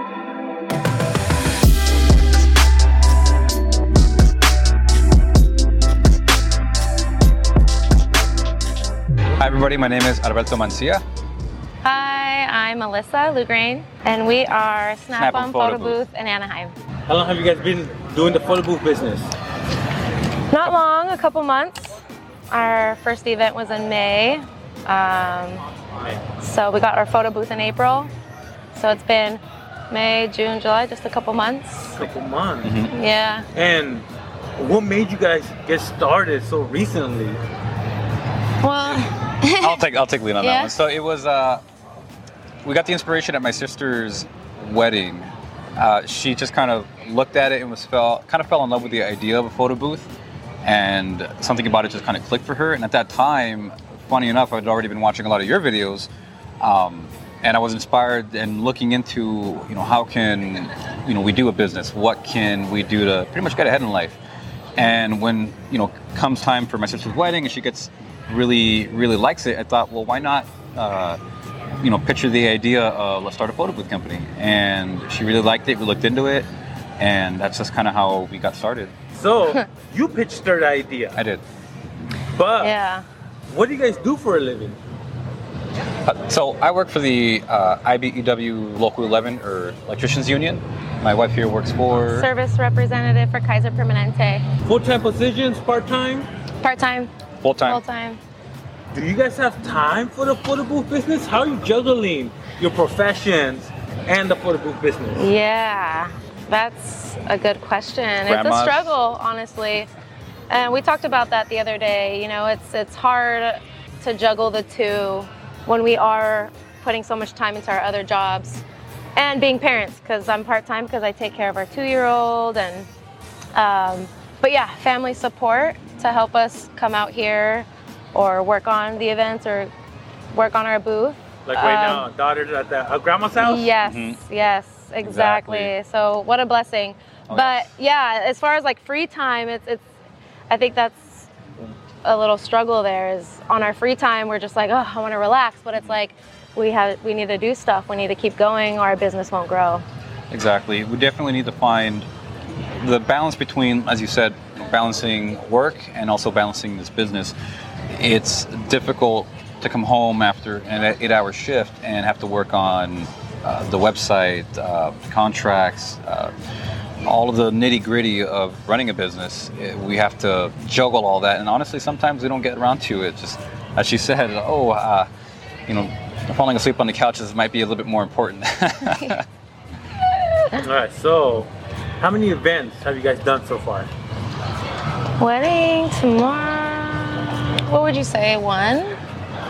Hi, everybody. My name is Alberto Mancia. Hi, I'm Melissa Lugrain, and we are Snap, Snap on on Photo Photo Booth. Booth in Anaheim. How long have you guys been doing the photo booth business? Not long, a couple months. Our first event was in May, um, so we got our photo booth in April. So it's been May, June, July, just a couple months. A couple months. Yeah. And what made you guys get started so recently? Well, I'll take I'll take lead on that Yeah. one. So it was uh, we got the inspiration at my sister's wedding. Uh, she just kind of looked at it and was fell kind of fell in love with the idea of a photo booth, and something about it just kind of clicked for her. And at that time, funny enough, I'd already been watching a lot of your videos. Um, and I was inspired and looking into, you know, how can, you know, we do a business? What can we do to pretty much get ahead in life? And when you know comes time for my sister's wedding, and she gets really really likes it, I thought, well, why not, uh, you know, picture the idea of let's start a photo booth company. And she really liked it. We looked into it, and that's just kind of how we got started. So you pitched her the idea, I did. but yeah. what do you guys do for a living? Uh, so I work for the uh, IBEW Local 11 or Electricians Union. My wife here works for. Service representative for Kaiser Permanente. Full-time positions, part-time? Part time, Full time. full time. Do you guys have time for the photo booth business? How are you juggling your professions and the photo booth business? Yeah, that's a good question. It's a struggle, honestly. And we talked about that the other day. You know, it's it's hard to juggle the two when we are putting so much time into our other jobs and being parents. Because I'm part time because I take care of our two year old and. Um, but yeah, family support to help us come out here or work on the events or work on our booth. Like right Um, now, daughter's at the at grandma's house. Yes, Mhm. yes, exactly. Exactly. So what a blessing. Oh, but yes. yeah, as far as like free time, it's it's I think that's a little struggle there is on our free time we're just like, oh, I want to relax, but it's mm-hmm. like we have we need to do stuff. We need to keep going or our business won't grow. Exactly. We definitely need to find the balance between, as you said, balancing work and also balancing this business. It's difficult to come home after an eight-hour shift and have to work on uh, the website, uh, contracts, uh, all of the nitty-gritty of running a business. Eh, We have to juggle all that, and honestly, sometimes we don't get around to it. Just as she said, oh, uh, you know, falling asleep on the couches might be a little bit more important. All right. So, how many events have you guys done so far? Wedding tomorrow. What would you say? One,